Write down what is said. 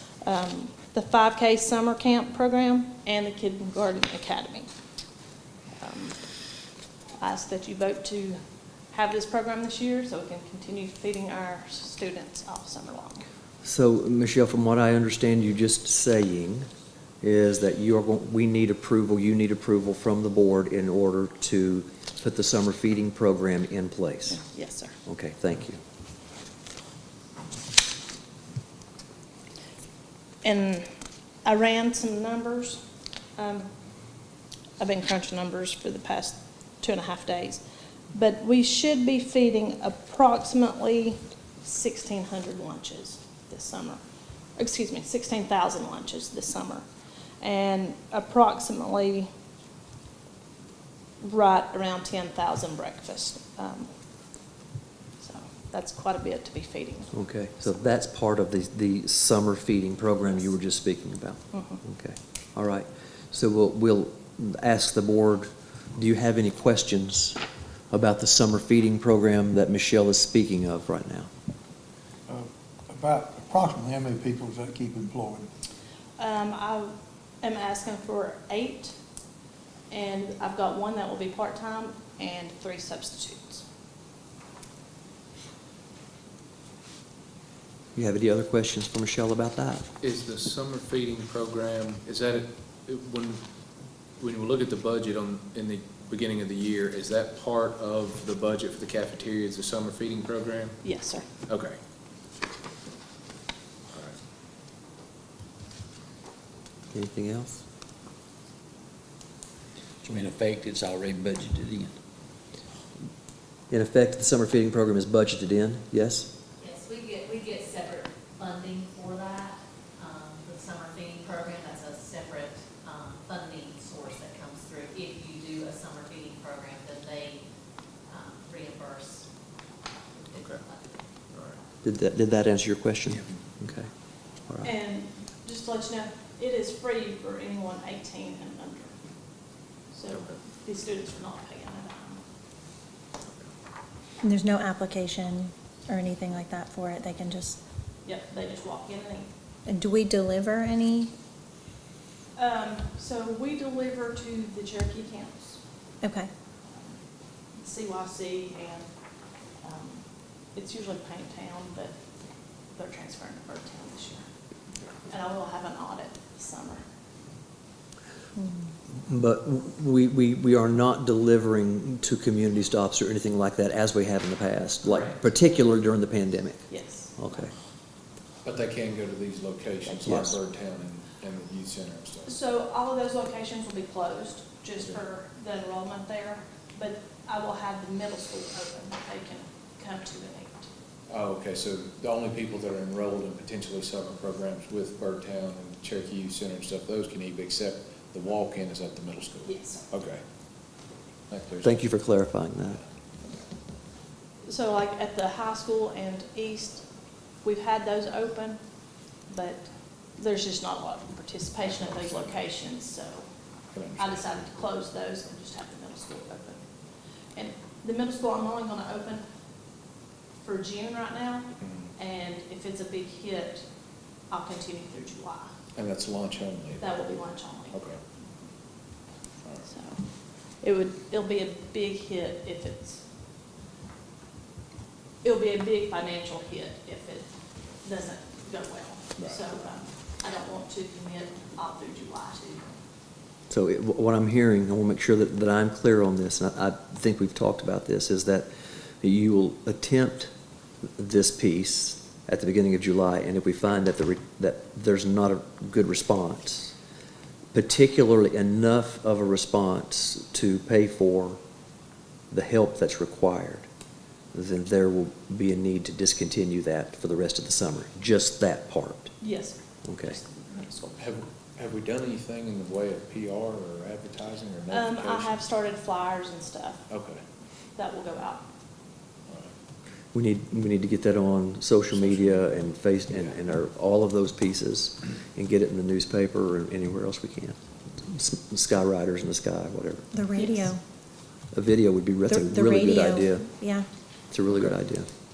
um, the 5K summer camp program, and the kindergarten academy. Um, I ask that you vote to have this program this year so we can continue feeding our students all summer long. So, Michelle, from what I understand you just saying, is that you are, going- we need approval, you need approval from the board in order to put the summer feeding program in place. Yes, sir. Okay, thank you. And I ran some numbers. Um, I've been crunching numbers for the past two and a half days. But we should be feeding approximately 1,600 lunches this summer. Excuse me, 16,000 lunches this summer. And approximately right around 10,000 breakfasts. Um, So that's quite a bit to be feeding. Okay, so that's part of the, the summer feeding program you were just speaking about? Mm-hmm. Okay, all right. So we'll, we'll ask the board, do you have any questions about the summer feeding program that Michelle is speaking of right now? Uh, About approximately how many people does that keep employed? Um, I am asking for eight, and I've got one that will be part-time and three substitutes. You have any other questions for Michelle about that? Is the summer feeding program, is that, a- when, when you look at the budget on, in the beginning of the year, is that part of the budget for the cafeteria, is the summer feeding program? Yes, sir. Okay. All right. Anything else? So in effect, it's already budgeted in. In effect, the summer feeding program is budgeted in, yes? Yes, we get, we get separate funding for that, um, the summer feeding program, that's a separate, um, funding source that comes through. If you do a summer feeding program, then they, um, reimburse. Okay. All right. Did that, did that answer your question? Okay, all right. And just to let you know, it is free for anyone eighteen and under. So Okay. these students are not paying a dime. And there's no application or anything like that for it, they can just, Yep, they just walk in and eat. and do we deliver any? Um, so we deliver to the Cherokee camps, Okay, CYC, and, um, it's usually Paint Town, but they're transferring to Bird Town this year. And I will have an audit this summer. But we, we, we are not delivering to community stops or anything like that as we have in the past, like Correct. particularly during the pandemic? Yes. Okay, But they can go to these locations, like Yes. Birdtown and, and the youth center and stuff. So all of those locations will be closed just for the enrollment there, but I will have the middle school open. that They can come to and eat. Oh, okay, so the only people that are enrolled in potentially summer programs with Birdtown and Cherokee Youth Center and stuff, those can eat, except the walk-in is at the middle school? Yes. Okay. That clears it. thank you for clarifying that. So like at the high school and east, we've had those open, but there's just not a lot of participation at those locations, so Can understand. I decided to close those and just have the middle school open. And the middle school, I'm only gonna open for June right now, Mhm. and if it's a big hit, I'll continue through July. And that's lunch only? That will be lunch only. Okay. All right. So it would, it'll be a big hit if it's, it'll be a big financial hit if it doesn't go well. Right. So um, I don't want to commit all through July to. So it- what I'm hearing, I want to make sure that, that I'm clear on this, and I, I think we've talked about this, is that you will attempt this piece at the beginning of July, and if we find that the, re- that there's not a good response, particularly enough of a response to pay for the help that's required, then there will be a need to discontinue that for the rest of the summer, just that part. Yes. sir. Okay. Just the middle school. Have, have we done anything in the way of PR or advertising or Um, notification? I have started flyers and stuff Okay. that will go out. All right. We need, we need to get that on social media and face, and, and our, all of those pieces, and get it in the newspaper or anywhere else we can. S- Sky Riders in the Sky, whatever. the radio. A video would be, that's a The- the really good radio, idea. Yeah, It's a really good idea.